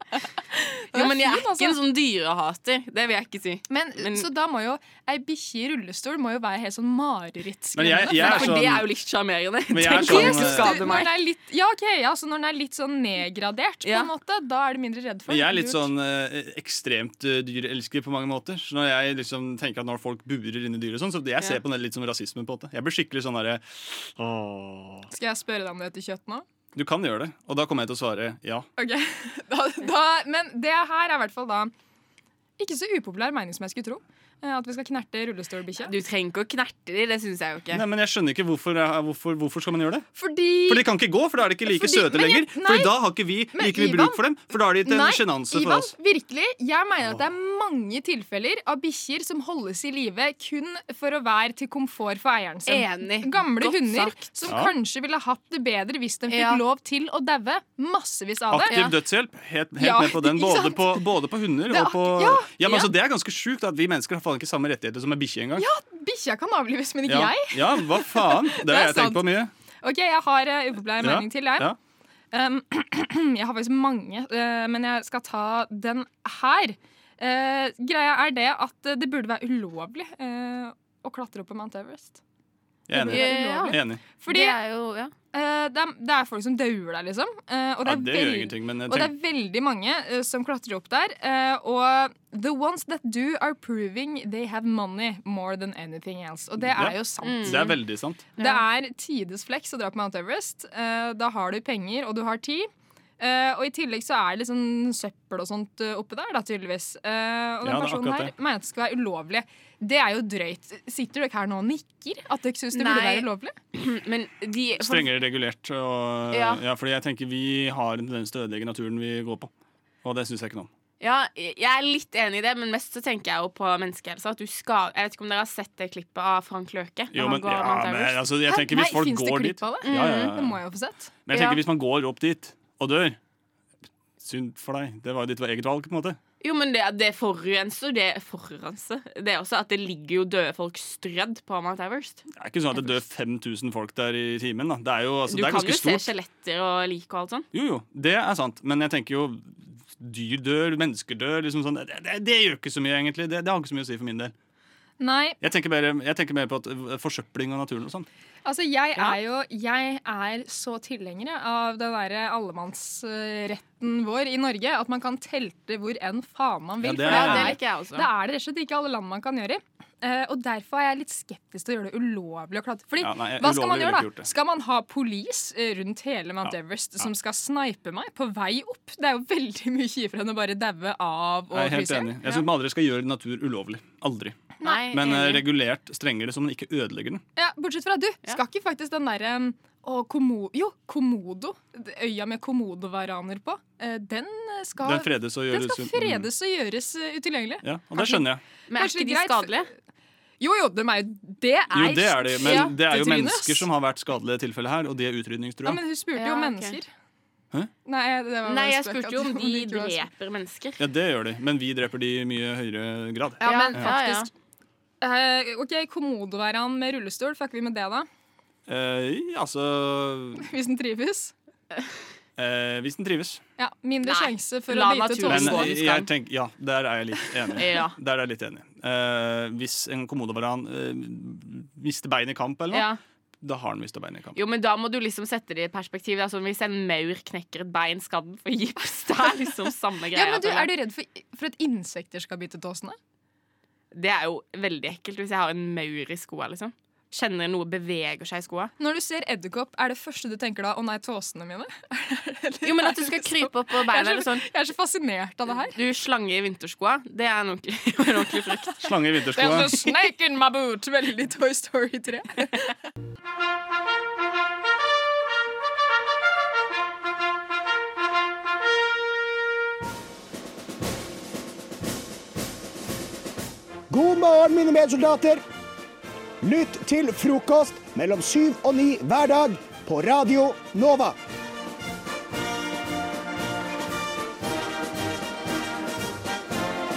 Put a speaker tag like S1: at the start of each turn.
S1: Jo, men jeg er
S2: Fint, altså.
S1: ikke en sånn dyrehater. Det vil jeg ikke si.
S2: Men,
S1: Men-
S2: Så da må jo ei bikkje i rullestol må jo være helt sånn
S3: Men
S2: marerittskremmende.
S3: jeg- jeg er
S2: For
S1: For det
S3: sånn-
S1: er jo litt sjarmerende.
S3: Men jeg er
S1: Tenk
S3: sånn,
S1: hvis du
S3: eh,
S1: skader
S2: Når
S1: meg.
S2: den er litt, ja, ok, ja, så når den er litt sånn nedgradert, på en måte, da er du mindre redd for
S3: Men jeg er litt
S2: Lurt.
S3: sånn eh, ekstremt eh, dyrelsker på mange måter. Så når jeg liksom tenker at når folk burer inn i dyr og sånn, så jeg ser
S2: Ja.
S3: på det litt som rasisme. på en måte. Jeg blir skikkelig sånn derre Åh.
S2: Skal jeg spørre deg om det heter kjøtt nå?
S3: Du kan gjøre det. Og da kommer jeg til å svare ja.
S2: Ok, da, da, Men det her er i hvert fall da ikke så upopulær mening som jeg skulle tro. Eh, At vi skal knerte rullestolbikkje.
S1: Du trenger ikke å knerte de, det syns jeg jo ikke.
S3: Nei, men jeg skjønner ikke hvorfor, eh, hvorfor, hvorfor skal man gjøre det?
S2: Fordi
S3: For de kan ikke gå, for da er de ikke like
S2: Fordi-
S3: søte
S2: men jeg-
S3: lenger.
S2: nei.
S3: For da har ikke vi
S2: Men
S3: like mye
S2: Ivan-
S3: bruk for dem. For da er de til
S2: Nei,
S3: en sjenanse for
S2: Ivan,
S3: oss.
S2: virkelig. Jeg mener at det er mange tilfeller av bikkjer som holdes i live kun for å være til komfort for eieren sin.
S1: Enig.
S2: Gamle
S1: Godt
S2: hunder
S1: sagt.
S2: som
S3: Ja.
S2: kanskje ville hatt det bedre hvis de fikk
S1: Ja.
S2: lov til å daue. Massevis av det.
S3: Aktiv dødshjelp, helt, helt
S2: Ja,
S3: med på den.
S2: ikke
S3: Både
S2: sant?
S3: på, både på hunder
S2: Det er
S3: og på
S2: ak-
S3: ja,
S2: ja,
S3: men
S2: ja.
S3: Altså, Det er ganske sjukt at vi mennesker har faen ikke samme rettigheter som en bikkje engang.
S2: Ja, bikkja kan avlives, men ikke
S3: ja.
S2: jeg.
S3: ja, hva faen? Det
S2: Det er
S3: har jeg
S2: sant.
S3: tenkt på mye.
S2: Ok, jeg har uh,
S3: Ja,
S2: upopulær mening til deg.
S3: ja.
S2: Um, jeg har faktisk mange, eh, men jeg skal ta den her. Eh, greia er det at eh, det burde være ulovlig eh, å klatre opp på Mount Everest.
S3: Jeg er enig. Jeg
S2: Det burde være
S3: er
S2: ulovlig.
S3: enig.
S2: Fordi det er, det, er, det er folk som dauer der, liksom. Eh, og det,
S3: Ja,
S2: er
S3: det gjør
S2: veld-
S3: ingenting, men jeg
S2: Og det er veldig mange eh, som klatrer opp der. eh, og the ones that do are proving they have money more than anything else. Og det
S3: Ja. Mm.
S2: er jo sant.
S3: Det er veldig sant.
S2: Det er tides flex å dra på Mount Everest. Eh, da har du penger, og du har tid. Eh, og i tillegg så er det liksom søppel og sånt eh, oppe der, da, tydeligvis. Eh,
S3: Ja,
S2: og den
S3: det er
S2: personen
S3: akkurat
S2: her
S3: det.
S2: mener at det skal være ulovlig. Det er jo drøyt. Sitter du ikke her nå og nikker? At du ikke syns det burde
S1: Nei.
S2: være ulovlig?
S1: Men de
S3: Strengere regulert. Og, ja.
S1: Ja.
S3: fordi jeg tenker vi har en tendens til å ødelegge naturen vi går på. Og det syns jeg ikke noe om.
S1: Ja, jeg er litt enig i det, men mest så tenker jeg jo på menneskehelse. At du skal, jeg vet ikke om dere har sett det klippet av Frank Løke? når
S3: Jo,
S1: han
S3: men-
S1: går
S3: ja,
S1: Mount
S3: men
S1: Everest.
S3: altså, jeg
S2: Hæ?
S3: tenker hvis folk
S2: finnes
S3: går
S2: det
S3: dit-
S2: klipp av det?
S3: Ja, ja, ja.
S2: Det må jeg jo få sett.
S3: Men jeg tenker
S1: Ja.
S3: hvis man går opp dit og dør Synd for deg. Det var jo ditt eget valg. på en måte
S1: Jo, men det, det forurenser, det forurenser. Det er også at det ligger jo døde folk strødd på Mount Everest.
S3: Det er ikke sånn at det dør 5000 folk der i timen. da Det er jo, altså,
S1: du
S3: det er
S1: kan jo
S3: ganske
S1: se
S3: stort.
S1: skjeletter og lik og alt sånn.
S3: Jo, jo, det er sant. Men jeg tenker jo dyr dør, mennesker dør. Liksom sånn. det, det, det gjør ikke så mye, egentlig. Det, det har ikke så mye å si for min del.
S2: Nei,
S3: Jeg tenker mer, jeg tenker mer på at eh, forsøpling av naturen og sånn.
S2: Altså, jeg er jo jeg er så tilhenger jeg, av den derre allemannsretten vår i Norge. At man kan telte hvor enn faen man vil.
S1: Ja, det
S2: for
S1: er- Ja, det liker jeg også.
S2: Det er det rett og slett ikke alle land man kan gjøre i. Eh, og derfor er jeg litt skeptisk til å gjøre det ulovlig å klatre. Fordi,
S1: Ja, nei,
S2: hva skal man
S1: ulovlig
S2: gjøre
S1: ville ikke gjort
S2: da?
S1: det.
S2: Skal man ha police eh, rundt hele Mount
S1: Ja,
S2: Everest
S1: ja.
S2: som skal snipe meg på vei opp? Det er jo veldig mye kjipere enn å bare daue av og
S3: Jeg er helt
S2: fryse.
S3: enig. Jeg syns man aldri skal gjøre natur ulovlig. Aldri.
S2: Nei,
S3: Men eh,
S2: enig.
S3: regulert strengere, så man ikke ødelegger den.
S2: Ja, bortsett fra du. Skal ikke faktisk den derre um, å, komo Jo, Komodo. d- Øya med komodovaraner på. eh, Den eh, skal
S3: Den fredes og
S2: den
S3: gjøres
S2: skal
S3: ut- mm.
S2: fredes og gjøres eh, utilgjengelig.
S3: Ja, og det skjønner jeg.
S1: Men er ikke de skadelige?
S2: Jo, jo, de er jo Det er,
S3: Jo, det er det, men det er jo
S2: sjettetrynet, ass.
S3: mennesker som har vært skadelige tilfellet her, og de er utrydningstrua.
S2: Ja, men hun spurte jo om mennesker.
S3: Hæ?
S2: Nei, det var bare
S1: Nei, jeg
S2: spøk at-
S1: spurte jo om de
S2: ikke var- sånn.
S1: dreper mennesker.
S3: Ja, det gjør de, men vi dreper de i mye høyere grad.
S2: Ja, men
S3: Ja.
S2: faktisk. Eh, OK, komodovaran med rullestol, fucker vi med det, da?
S3: Eh, altså
S2: Hvis den trives?
S3: eh, Hvis den trives.
S2: Ja, mindre sjanse for
S1: la
S2: å bite
S1: naturen
S3: Men eh,
S2: tåsen.
S1: gå.
S3: jeg tenker, ja, der er jeg litt enig.
S1: Ja.
S3: Der er jeg litt enig. Eh, hvis en kommodovaran eh, mister beinet i kamp, eller noe,
S1: Ja.
S3: da har den mista beinet i kamp.
S1: Jo, men da må du liksom sette det i perspektiv. Da. Sånn, hvis en maur knekker et bein, skal den få gips. Det er liksom samme greia.
S2: Ja, men du,
S1: føler jeg.
S2: Er du redd for, for at insekter skal bite tåsene?
S1: Det er jo veldig ekkelt hvis jeg har en maur i skoa, liksom. Kjenner noe beveger seg i skoa.
S2: Når du ser edderkopp, er det første du tenker da 'Å nei, tåsene mine'?
S1: Jo, men at du skal krype opp på
S2: Jeg
S1: beina
S2: er
S1: eller
S2: så-
S1: sånn.
S2: Jeg er så fascinert av det her.
S1: Du slange i vinterskoa, det er en ordentlig en ordentlig frykt.
S3: Slange i
S2: Det er
S3: vinterskoa.
S2: så
S1: altså
S2: snake in my boot, veldig Toy Story 3.
S4: God morgen, mine medsoldater. Lytt til frokost mellom syv og ni hver dag på Radio Nova.